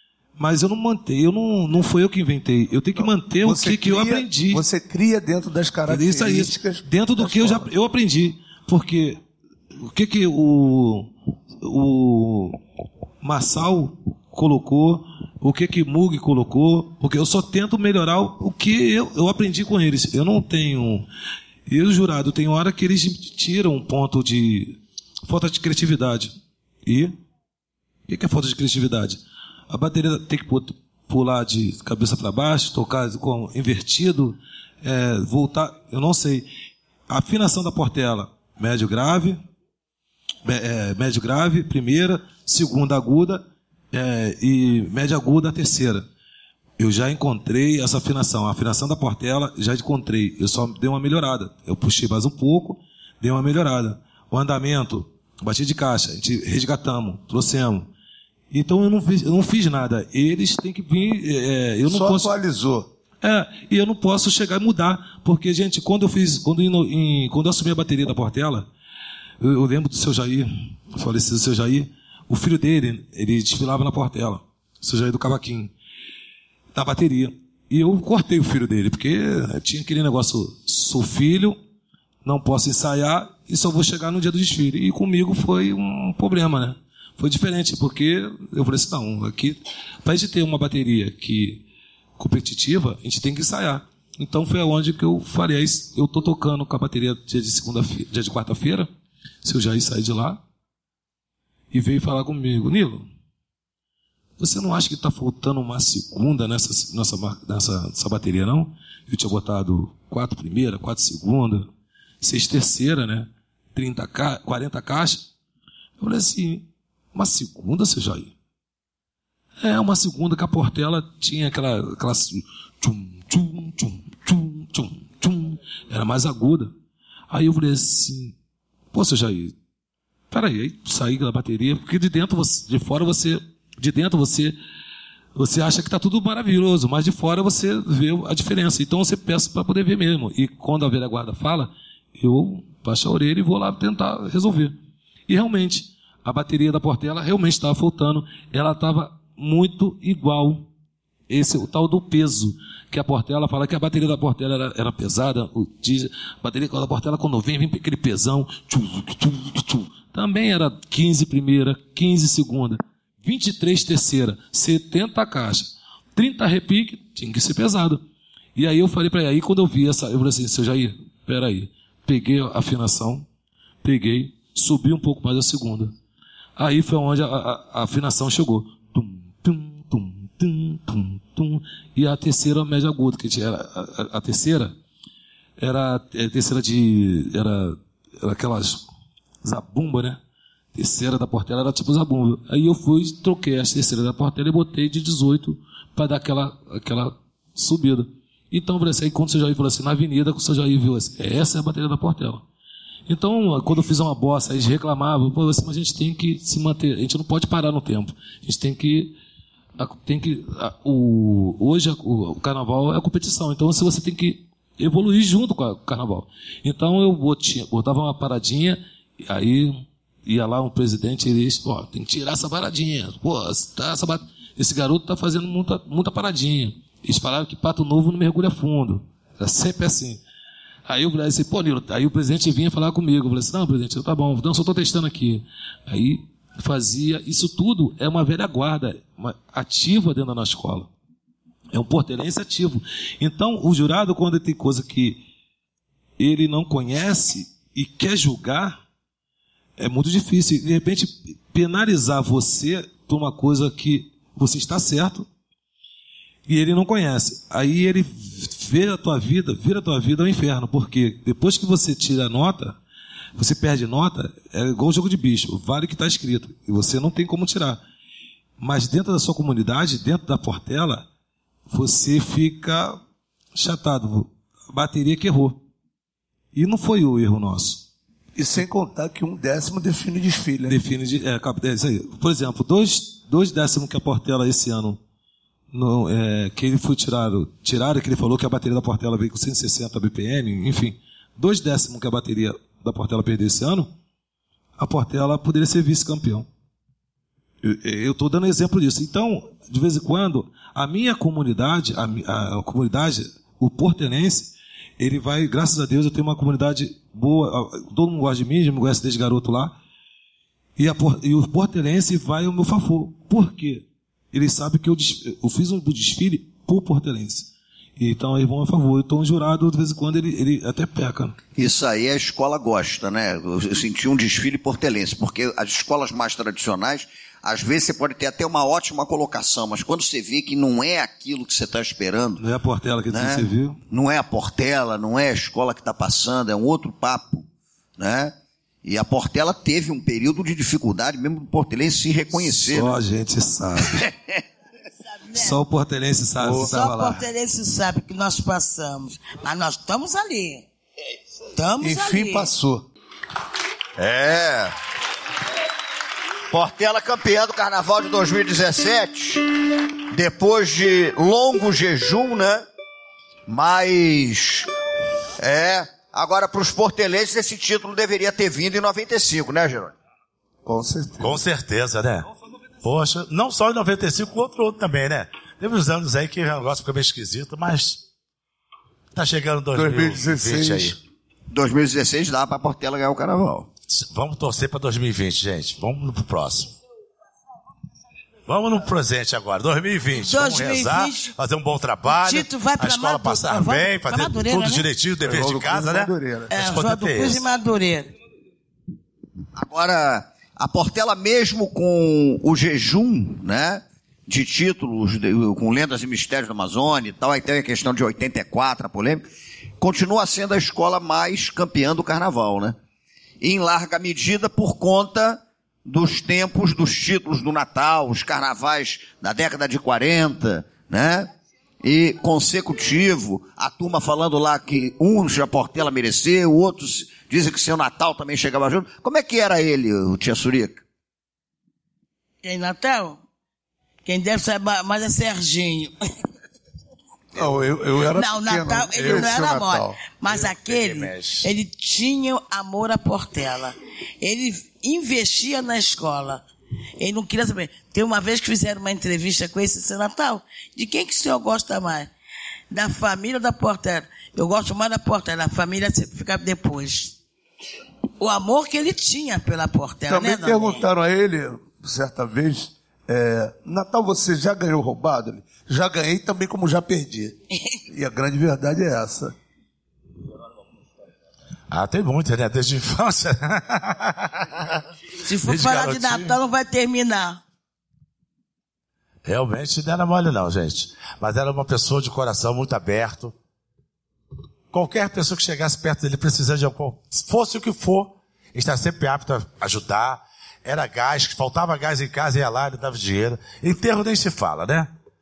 Mas eu não mantei, eu não, não foi eu que inventei. Eu tenho que manter o que, que eu cria- aprendi. Você cria dentro das Isso é características. isso. Dentro do que eu já eu aprendi. Porque o que que o, o Massal colocou, o que que Mug colocou, porque eu só tento melhorar o que eu, eu aprendi com eles. Eu não tenho... Eu, jurado, tem hora que eles tiram um ponto de falta de criatividade. E o que é falta de criatividade? A bateria tem que pu- pular de cabeça para baixo, tocar com invertido, é, voltar, eu não sei. A afinação da portela, médio grave, é, médio grave, primeira, segunda aguda é, e média aguda terceira. Eu já encontrei essa afinação. A afinação da portela já encontrei. Eu só dei uma melhorada. Eu puxei mais um pouco, dei uma melhorada. O andamento, bati de caixa, a gente resgatamos, trouxemos. Então eu não fiz, eu não fiz nada. Eles têm que vir. é, eu não Só posso. atualizou. É, e eu não posso chegar e mudar, porque, gente, quando eu fiz, quando, em- quando eu assumi a bateria da Portela, eu, eu lembro do seu Jair, falecido seu Jair, o filho dele, ele desfilava na Portela, o seu Jair do Cavaquinho, na bateria. E eu cortei o filho dele, porque tinha aquele negócio, sou filho, não posso ensaiar e só vou chegar no dia do desfile. E comigo foi um problema, né? Foi diferente, porque eu falei assim, não, aqui, para gente ter uma bateria que competitiva, a gente tem que ensaiar. Então foi aonde que eu falei, "É isso, eu tô tocando com a bateria dia de segunda-feira, dia de quarta-feira, se eu já ia sair de lá, e veio falar comigo, Nilo, você não acha que está faltando uma segunda nessa, nessa, nessa, nessa bateria, não? Eu tinha botado quatro primeira, quatro segunda, seis terceira, né? 30 ca 40 caixas. Eu falei assim, uma segunda, seu Jair? É, uma segunda que a Portela tinha aquela. aquela tchum, tchum, tchum, tchum, tchum, tchum, era mais aguda. Aí eu falei assim, seu Jair, peraí, aí saí da bateria, porque de dentro você, de fora você, de dentro você, você acha que está tudo maravilhoso, mas de fora você vê a diferença. Então você peça para poder ver mesmo. E quando a velha guarda fala, eu baixo a orelha e vou lá tentar resolver. E realmente, a bateria da Portela realmente estava faltando. Ela estava muito igual. Esse o tal do peso. Que a Portela fala que a bateria da Portela era, era pesada. O diesel, a bateria da Portela, quando vem, vem aquele pesão. Também era 15 primeira, 15 segunda, 23 terceira, 70 caixa, 30 repique, tinha que ser pesado. E aí eu falei para ele, aí quando eu vi essa, eu falei assim, seu Jair, peraí. Peguei a afinação, peguei, subi um pouco mais a segunda. Aí foi onde a, a- a afinação chegou. Tum, tum, tum, tum, tum. E a terceira média aguda, que tinha, a, a- terceira era a terceira de. Era, era aquelas zabumba, né? Terceira da Portela era tipo zabumba. Aí eu fui, troquei a terceira da Portela e botei de 18 para dar aquela, aquela subida. Então, aí quando o seu Jair falou assim, na avenida, o seu Jair viu assim, essa é a bateria da Portela. Então, quando eu fiz uma bossa, eles reclamavam, pô, assim, mas a gente tem que se manter, a gente não pode parar no tempo. A gente tem que. Tem que a- o, hoje a- o, o carnaval é competição, então se você tem que evoluir junto com, com o carnaval. Então eu botinha, botava uma paradinha, aí ia lá um presidente e disse, pô, tem que tirar essa paradinha. Pô, tá essa esse garoto está fazendo muita, muita paradinha. Eles falaram que pato novo não mergulha fundo. Era sempre assim. Aí eu falei assim, pô, Nilo, aí o presidente vinha falar comigo. Eu falei assim, não, presidente, tá bom, não, só estou testando aqui. Aí fazia, isso tudo é uma velha guarda, uma ativa dentro da nossa escola. É um portelense ativo. Então, o jurado, quando tem coisa que ele não conhece e quer julgar, é muito difícil. De repente, penalizar você por uma coisa que você está certo e ele não conhece. Aí ele vê a tua vida, vira a tua vida ao inferno, porque depois que você tira a nota, você perde nota, é igual o jogo de bicho, vale o que está escrito, e você não tem como tirar. Mas dentro da sua comunidade, dentro da portela, você fica chatado. A bateria que errou. E não foi o erro nosso. E sem contar que um décimo define desfile. Né? Define, de, é, é isso aí. Por exemplo, dois, dois décimos que a Portela esse ano, no, é, que ele foi tirado, tiraram, que ele falou que a bateria da Portela veio com 160 BPM, enfim, dois décimos que a bateria da Portela perdeu esse ano, a Portela poderia ser vice-campeão. Eu estou dando exemplo disso. Então, de vez em quando, a minha comunidade, a, a, a comunidade, o portenense, ele vai, graças a Deus, eu tenho uma comunidade boa, todo mundo gosta de mim, já me conhece desde garoto lá, e, a, e o portelense vai ao meu favor. Por quê? Ele sabe que eu, eu fiz um desfile por portelense. Então eles vão a favor. Então o jurado, de vez em quando, ele, ele até peca. Isso aí a escola gosta, né? Eu senti um desfile portelense, porque as escolas mais tradicionais às vezes você pode ter até uma ótima colocação, mas quando você vê que não é aquilo que você está esperando. Não é a Portela que né? você viu? Não é a Portela, não é a escola que está passando, é um outro papo. Né? E a Portela teve um período de dificuldade, mesmo do portelense se reconhecer. Só né? a gente sabe. Só o portelense sabe. Só o portelense sabe que nós passamos. Mas nós estamos ali. Estamos Enfim, ali. Enfim, passou. É. Portela campeã do Carnaval de 2017, depois de longo jejum, né? Mas é, agora para os portelenses esse título deveria ter vindo em 95, né, Jerônimo? Com certeza. Com certeza, né? Poxa, não só em 95, outro outro também, né? Teve uns anos aí que o negócio ficou meio esquisito, mas tá chegando 2016 aí. 2016 dá para Portela ganhar o Carnaval. Vamos torcer para 2020, gente. Vamos pro próximo. Vamos no presente agora, 2020. 2020 Vamos rezar, fazer um bom trabalho. Tito vai pra a escola Madureira, passar bem, fazer Madureira, tudo né? direitinho, dever de casa, né? É, João do Cruz e Madureira. Agora, a Portela mesmo com o jejum, né? De títulos, de, com lendas e mistérios da Amazônia e tal, aí tem a questão de 84, a polêmica, continua sendo a escola mais campeã do carnaval, né? em larga medida por conta dos tempos dos títulos do Natal, os carnavais da década de 40, né? E consecutivo, a turma falando lá que uns a Portela mereceu, outros dizem que seu Natal também chegava junto. Como é que era ele, o tia Surica? Em Natal? Quem deve saber mais é Serginho. Não, eu, eu era Não, pequeno, Natal, ele não era mole. Mas aquele, ele tinha amor à Portela. Ele investia na escola. Ele não queria saber. Tem uma vez que fizeram uma entrevista com esse Natal. De quem que o senhor gosta mais? Da família ou da Portela? Eu gosto mais da Portela. A família fica depois. O amor que ele tinha pela Portela, Também né, perguntaram a ele, certa vez, é, Natal você já ganhou roubado? Já ganhei também como já perdi. e a grande verdade é essa. Ah, tem muita, né? Desde infância. Se for Desde falar garotinho. de Natal, não vai terminar. Realmente não era mole não, gente. Mas era uma pessoa de coração muito aberto. Qualquer pessoa que chegasse perto dele precisando de algum, fosse o que for, está sempre apto a ajudar. Era gás, faltava gás em casa, ia lá, ele dava dinheiro. Enterro nem se fala, né?